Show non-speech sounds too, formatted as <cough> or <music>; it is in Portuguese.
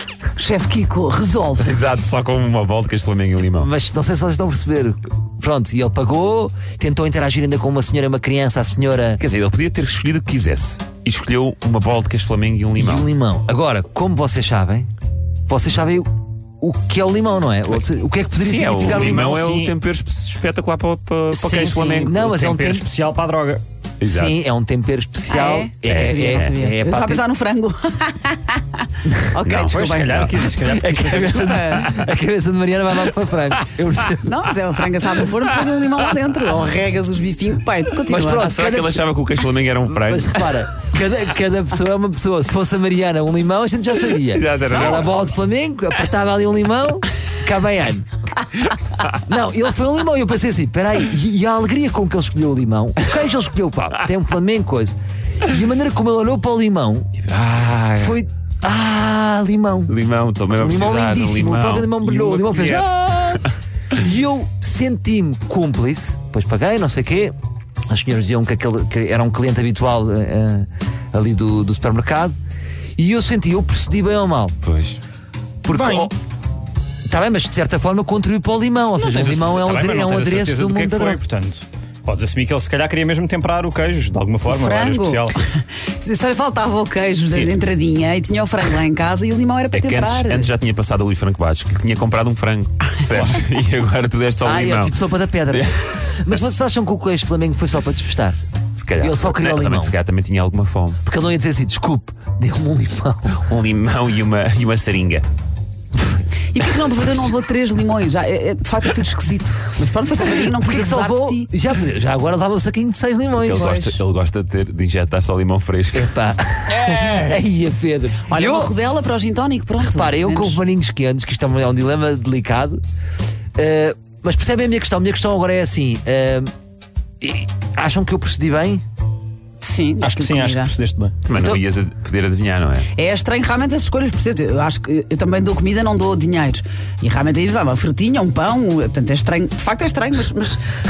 Chefe Kiko, resolve. Exato, só com uma bola de queijo flamengo e um limão. Mas não sei se vocês estão a perceber. Pronto, e ele pagou, tentou interagir ainda com uma senhora e uma criança, a senhora Quer dizer, ele podia ter escolhido o que quisesse. E escolheu uma bola de queijo flamengo e um limão. E um limão. Agora, como vocês sabem, vocês sabem o, o que é o limão, não é? Ou seja, o que é que poderia Sim, é, o significar limão, o limão? é o sim. tempero espe- espetacular para, para, para o Sim, queijo sim. flamengo. Não, mas é um tempero tempo- especial para a droga. Exato. Sim, é um tempero especial. Ah, é? sabia, não sabia. é eu estava a papi- pensar no frango. ok, Não, Pois, desculpa. se calhar, quis, se calhar, quis. a cabeça de Mariana vai logo para frango. Eu percebo. Não, mas é o frango assado no forno, depois o limão lá dentro. Ou regas os bifinhos. Pai, continua. Mas Ah, pronto, será que ele cada, achava que o queijo flamengo era um frango? <laughs> mas repara, cada, cada pessoa é uma pessoa. Se fosse a Mariana um limão, a gente <laughs> já sabia. Exato, era é? Ela normal. bola de Flamengo, apertava ali um limão, cá em ano. Não, ele foi um limão e eu pensei assim: peraí, e, e a alegria com que ele escolheu o limão, o queijo ele escolheu, pá, tem um Flamengo, coisa. E a maneira como ele olhou para o limão Ah, é. foi. Ah, limão. Limão, estou mesmo a Um limão precisar de um lindíssimo, o próprio limão E brilhou, o uma limão fez. colher. "Ah!" E eu senti-me cúmplice, depois paguei, não sei o quê. As senhoras diziam que, aquele, que era um cliente habitual eh, eh, ali do, do supermercado. E eu senti, eu procedi bem ou mal. Pois. Porque. Bem. Está bem, mas de certa forma contribuiu para o limão. Ou seja, o Tens a limão é um, certeza- adre- tá bem, mas é não um tens a adereço certeza do, do que é mundo da que foi, droga. portanto. Podes assumir que ele se calhar queria mesmo temperar o queijo, de alguma forma, ou era frango. é especial. <laughs> Só lhe faltava o queijo Sim. de entradinha e tinha o frango lá em casa e o limão era para É que antes, temperar. antes já tinha passado a Luís Franco Bastos, que lhe tinha comprado um <laughs> frango. Percebes? e agora tu deste só o Ah, é limão. tipo sopa da <laughs> pedra. mas vocês acham que o queijo de Flamengo foi só para despistar? Se calhar. Ele só queria Não, o também, limão. Se calhar também tinha alguma fome. Porque ele não ia dizer assim: desculpe, deu-me um limão. Um limão e uma, e uma seringa. E por que não aproveitou? Eu não vou três limões. Já, é- é- de facto é tudo esquisito. Mas pronto, foi assim, não Porquê podia é que só abusar vou. de ti. Já, já agora dava um saquinho de seis limões. Ele gosta, ele gosta de, ter, de injetar só limão fresco. Pá. <laughs> Aí a Pedro. Olha, eu, uma rodela para o gin tónico, pronto. repara, eu com Menos. paninhos quentes, que isto é um- é um dilema delicado, eh, mas percebem a minha questão? A minha questão agora é assim: eh, e- acham que eu procedi bem? Sim, Acho que sim, acho que procedeste bem. Também então- não ias ad- poder adivinhar, não é? É estranho realmente as escolhas, percebes? Eu acho que eu também dou comida, não dou dinheiro. E realmente aí dava uma frutinha, um pão, um- portanto é estranho. De facto é estranho, mas. mas...